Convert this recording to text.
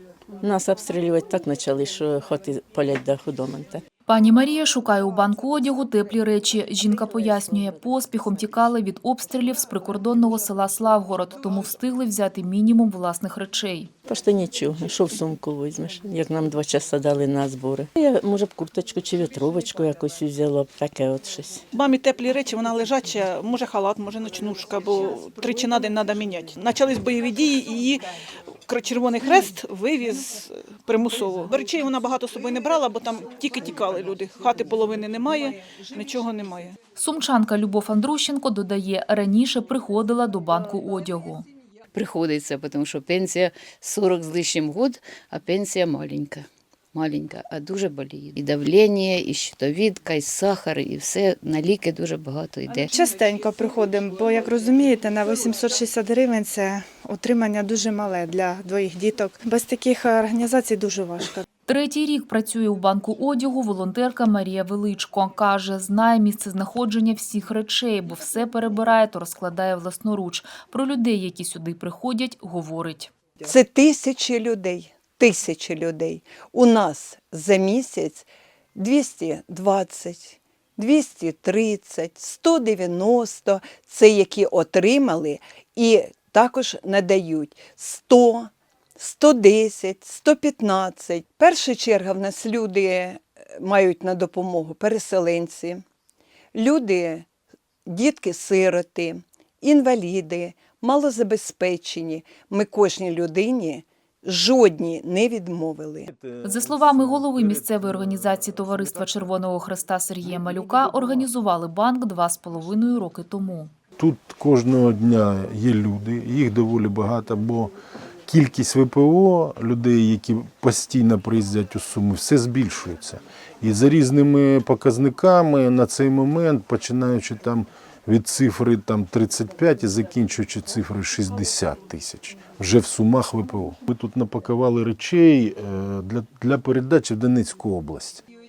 Нас обстрілювати так почали, що хати полять до худомента. Пані Марія шукає у банку одягу теплі речі. Жінка пояснює, поспіхом тікали від обстрілів з прикордонного села Славгород, тому встигли взяти мінімум власних речей. Просто нічого, що в сумку візьмеш, як нам два часа дали на збори. Я, може, б курточку чи вітровочку якось взяла б, таке от щось. Мамі теплі речі, вона лежача, може халат, може ночнушка, бо тричі на день треба міняти. Почались бойові дії, і її Червоний Хрест вивіз е, примусово. Речей вона багато з собою не брала, бо там тільки тікали люди. Хати половини немає, нічого немає. Сумчанка Любов Андрущенко додає, раніше приходила до банку одягу. Приходиться, потому що пенсія 40 з лишнім год, а пенсія маленька. Маленька, а дуже боліє. І давлення, і щитовідка, і сахар, і все на ліки дуже багато йде. Частенько приходимо, бо як розумієте, на 860 гривень це утримання дуже мале для двоїх діток. Без таких організацій дуже важко. Третій рік працює у банку одягу волонтерка Марія Величко. Каже, знає місце знаходження всіх речей, бо все перебирає та розкладає власноруч. Про людей, які сюди приходять, говорить. Це тисячі людей. Тисячі людей. У нас за місяць 220, 230, 190 це які отримали і також надають 100, 110, 115. Перша черга в нас люди е, мають на допомогу переселенці, люди, дітки-сироти, інваліди, малозабезпечені. Ми кожній людині жодній не відмовили. За словами голови місцевої організації Товариства Червоного Хреста Сергія Малюка, організували банк два з половиною роки тому. Тут кожного дня є люди, їх доволі багато, бо кількість ВПО людей, які постійно приїздять у Суми, все збільшується. І за різними показниками на цей момент, починаючи там від цифри там, 35 і закінчуючи цифрою 60 тисяч вже в сумах ВПО. Ми тут напакували речей е, для, для передачі в Донецьку область.